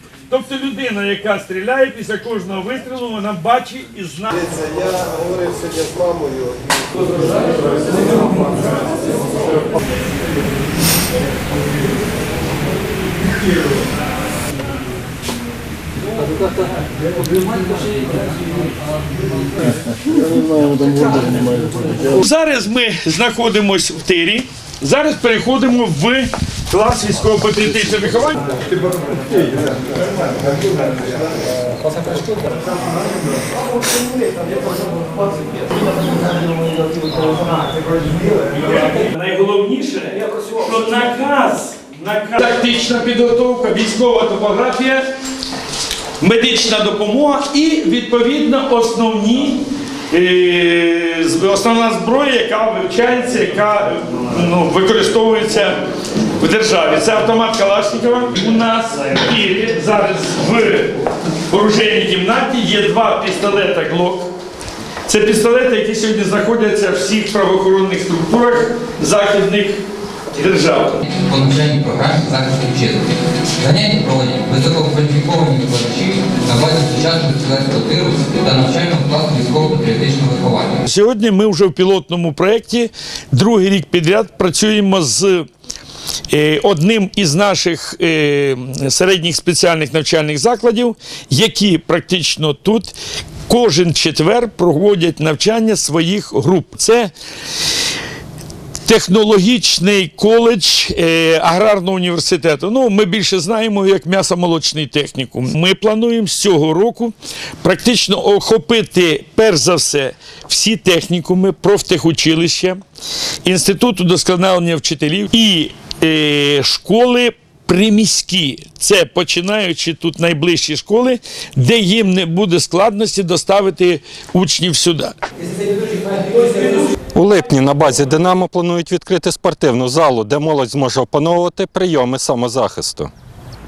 Тобто людина, яка стріляє після кожного вистрілу, вона бачить і знає. Я говорив сьогодні з мамою. Зараз ми знаходимося в тирі. Зараз переходимо в клас військово-патріотичного виховання. Найголовніше, що наказ, наказ, тактична підготовка, військова топографія, медична допомога і відповідно основні. е, Основна зброя, яка вивчається, яка ну, використовується в державі. Це автомат Калашникова. У нас в зараз в оружейній кімнаті є два пістолета Глок. Це пістолети, які сьогодні знаходяться в всіх правоохоронних структурах західних держав. по навчальній програмі захисту вітчизни. Заняття проводять висококваліфіковані викладачі на базі сучасного стрілецького тиру та навчального класу військово-патріотичного виховання. Сьогодні ми вже в пілотному проєкті другий рік підряд працюємо з е, одним із наших е, середніх спеціальних навчальних закладів, які практично тут кожен четвер проводять навчання своїх груп. Це Технологічний коледж е, аграрного університету. Ну, ми більше знаємо як м'ясомолочний технікум. Ми плануємо з цього року практично охопити, перш за все, всі технікуми, профтехучилища, інститут удосконалення вчителів і е, школи. Приміські, це починаючи тут найближчі школи, де їм не буде складності доставити учнів сюди. У липні на базі Динамо планують відкрити спортивну залу, де молодь зможе опановувати прийоми самозахисту.